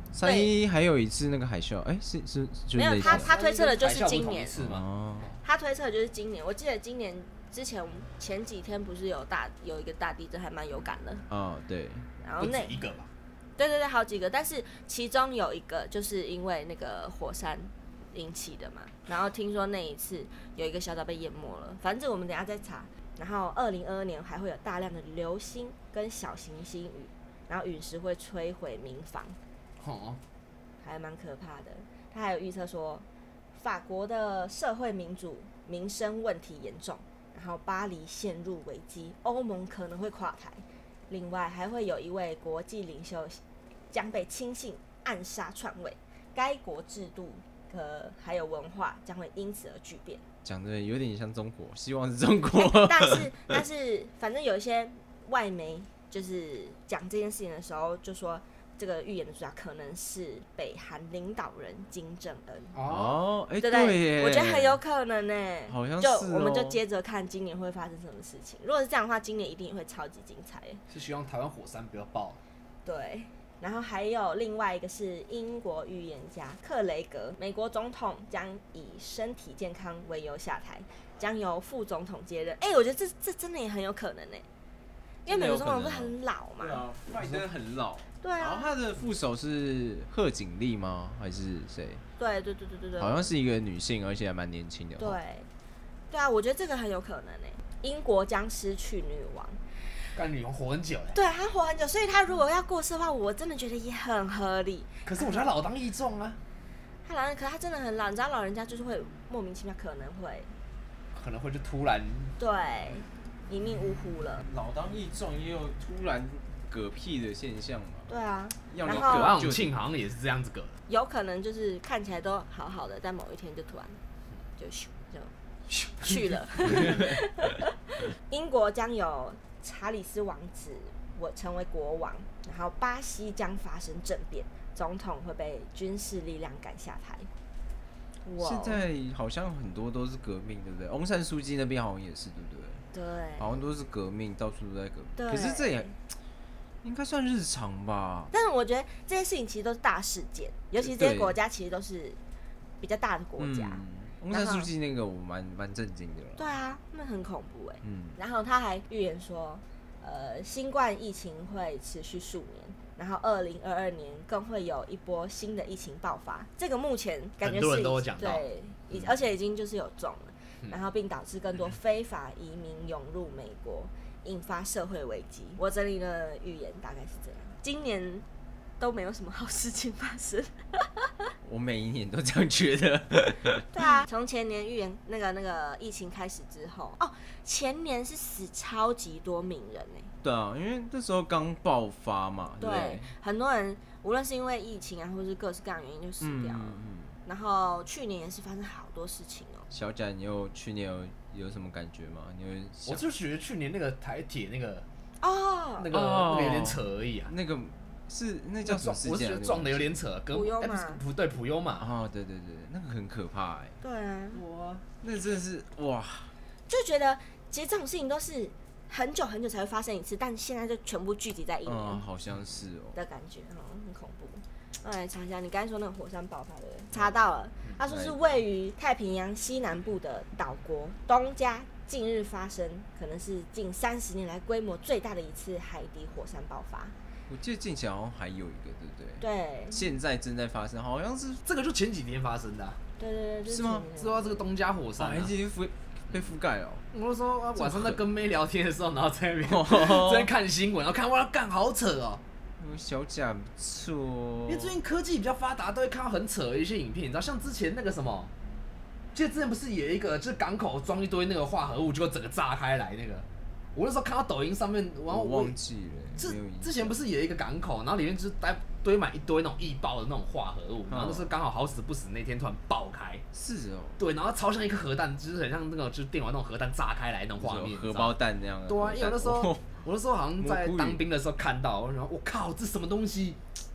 三一还有一次那个海啸，哎，是是就是没有那一次他吗他推测的就是今哦海啸不同一年，次嘛，哦，他推测的就是今年。我记得今年之前前几天不是有大有一个大地震，还蛮有感的。哦对，然后不止那一个吧。对对对，好几个，但是其中有一个就是因为那个火山引起的嘛。然后听说那一次有一个小岛被淹没了，反正这个我们等一下再查。然后二零二二年还会有大量的流星跟小行星雨，然后陨石会摧毁民房。哦，还蛮可怕的。他还有预测说，法国的社会民主民生问题严重，然后巴黎陷入危机，欧盟可能会垮台。另外，还会有一位国际领袖将被亲信暗杀篡位，该国制度和还有文化将会因此而巨变。讲的有点像中国，希望是中 国。哦但是但是，反正有一些外媒就是讲这件事情的时候，就说这个预言的主角可能是北韩领导人金正恩。哦，哦，哎对不对对？耶，我觉得很有可能呢、好像就是我们就哦接着看今年会发生什么事情。如果是这样的话，今年一定也会超级精彩耶。是希望台湾火山不要爆。对，然后还有另外一个是英国预言家克雷格，美国总统将以身体健康为由下台，将由副总统接任。哎、我觉得这这真的也很有可能呢、因为美国总统不是很老嘛，啊拜登很老，对然后啊，他的副手是贺锦丽吗？还是谁？对对对对对对，好像是一个女性，而且还蛮年轻的。哦对，，对啊，我觉得这个很有可能呢、英国将失去女王，干女王活很久哎，对他活很久，所以他如果要过世的话，我真的觉得也很合理。可是我觉得他老当益壮啊，他老人，可他真的很老，你知道老人家就是会莫名其妙可能会可能会就突然对一命呜呼了。老当益壮，也有突然嗝屁的现象嘛。对啊，要然你葛可爱后昂庆好像也是这样子葛。有可能就是看起来都好好的，但某一天就突然就咻就咻去 了。英国将有查理斯王子我成为国王，然后巴西将发生政变，总统会被军事力量赶下台。哇现在好像很多都是革命，对不对？翁山书记那边好像也是，对不对？对，好像都是革命，到处都在革命。对可是这也应该算日常吧？但是我觉得这些事情其实都是大事件，尤其这些对国家其实都是比较大的国家。嗯，翁山书记那个我蛮蛮震惊的对了。啊，那很恐怖哎、嗯，然后他还预言说，呃，新冠疫情会持续数年，然后二零二二年更会有一波新的疫情爆发。这个目前感觉很多是人已都有讲到嗯对，已而且已经就是有中了，然后并导致更多非法移民涌入美国，引发社会危机。我整理的预言大概是这样，今年都没有什么好事情发生。我每一年都这样觉得。 对啊，从前年预言那个那个疫情开始之后，哦，前年是死超级多名人呢、对啊，因为那时候刚爆发嘛，对不对对？，很多人无论是因为疫情啊，或是各式各样的原因就死嗯，掉了。嗯嗯然后去年也是发生好多事情哦、小贾，你有去年有有什么感觉吗？你有我想就觉得去年那个台铁那个哦，那个哦那个有点扯而已啊，那个是那叫什么撞事我是件觉啊？得那撞个的有点扯，跟普悠哎不是嘛不对普悠嘛，哦，对对对，那个很可怕哎，对啊，我那真的是哇，就觉得其实这种事情都是很久很久才会发生一次，但现在就全部聚集哎在一嗯，年好像是哦，的感觉，哦、很恐怖。嗯我来哎查一下，你刚才说那个火山爆发对不对？查到了，他说是位于太平洋西南部的岛国东加近日发生，可能是近三十年来规模最大的一次海底火山爆发。我记得近期好像还有一个，对不对？对，现在正在发生，好像是这个就前几天发生的啊，对对对，就是吗前知道这个东加火山反啊正已经覆被覆盖了哦。我就说啊晚上在跟妹聊天的时候，然后 在那边哦在看新闻，然后看哇干好扯哦，嗯小贾不错哦，因为最近科技比较发达，都会看到很扯的一些影片，你知道像之前那个什么，记得之前不是有一个就是港口装一堆那个化合物，结果整个炸开来那个，我那时候看到抖音上面，然后我忘记了，之没有印象之前不是有一个港口，然后里面就是堆堆满一堆那种易爆的那种化合物，嗯然后就是刚好好死不死那天突然爆开，是哦，对，然后超像一颗核弹，就是很像那个就是电玩那种核弹炸开来那种就是画有面，荷你知道包吗。蛋那样的对荷啊，包蛋。因 为我那时候哦，我那时候好像在蘑菇鱼当兵的时候看到，然后我靠，这什么东西？